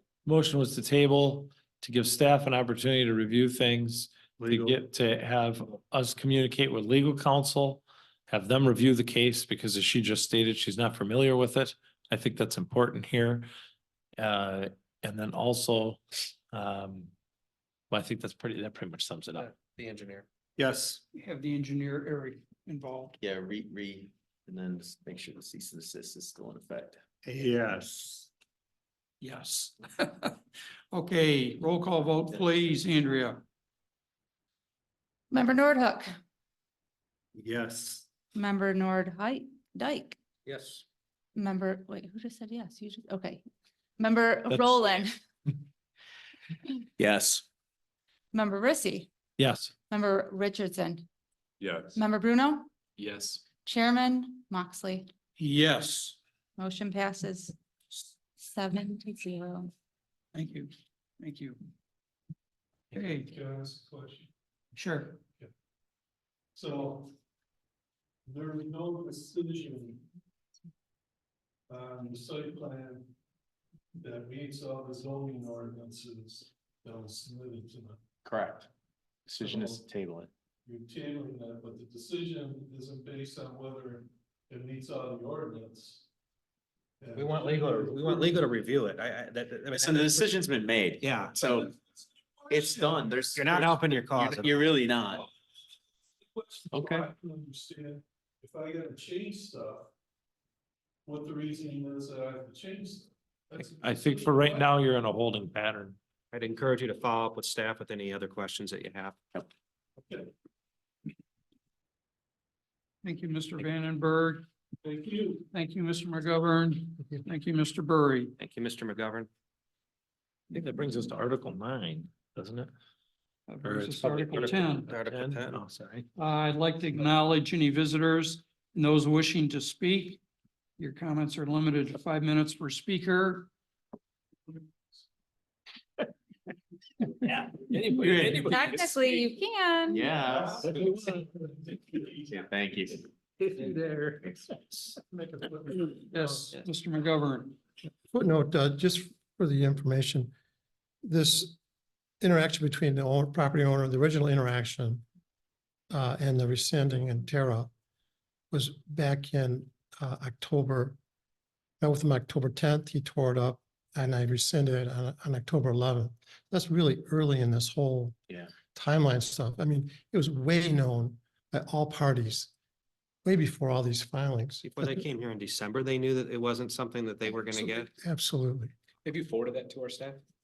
Motion was to table, to give staff an opportunity to review things, to Legal. get, to have us communicate with legal counsel, have them review the case, because as she just stated, she's not familiar with it. I think that's important here. Uh, and then also, um, well, I think that's pretty, that pretty much sums it up. The engineer. Yes. Have the engineer Eric involved. Yeah, re, re, and then just make sure the cease and desist is still in effect. Yes. Yes. Okay, roll call vote, please, Andrea. member Nordhook, Yes. member Nord Dyke, Yes. member, wait, who just said yes? You just, okay. Member That's- Roland, Yes. member Rissy, Yes. member Richardson, Yes. member Bruno, Yes. chairman Moxley. Yes, Motion passes seven to zero. thank you, thank you. Okay, Can I ask a question? sure. So there's no decision on the site plan that meets all the zoning ordinances that was submitted to them. Correct. Decision is to table it. You're tabling that, but the decision isn't based on whether it meets all the ordinance. We want legal, we want legal to review it. I, I, that, that- I mean, So the decision's been made. yeah, So it's done. There's. you're not helping your cause. You're- You're really not. Okay. I can understand if I gotta change stuff, what the reasoning is that I have to change. stuff. That's- I think for right now, you're in a holding pattern. I'd encourage you to follow up with staff with any other questions that you have. Thank you, Mr. Vandenberg. Thank you. Thank you, Mr. McGovern. Thank you, Mr. Burry. Thank you, Mr. McGovern. I think that brings us to Article nine, doesn't it? That Or brings us it's to Article ten. Article 10. Oh, sorry. Uh, I'd like to acknowledge any visitors and those wishing to speak. Your comments are limited to five minutes per speaker. Yeah. Good. Technically, you can. Yeah. If you want. Yeah, thank you. There. Make a flip. Yes, Mr. McGovern. footnote, uh, just for the information, this interaction between the own, property owner, the original interaction uh, and the rescinding and tear up was back in, uh, October. That was on October tenth, he tore it up and I rescinded it on, on October eleventh. That's really early in this whole Yeah. timeline stuff. I mean, it was way known by all parties, way before all these filings. Before they came here in December, they knew that it wasn't something that they were gonna get. Absolutely. Have you forwarded that to our staff?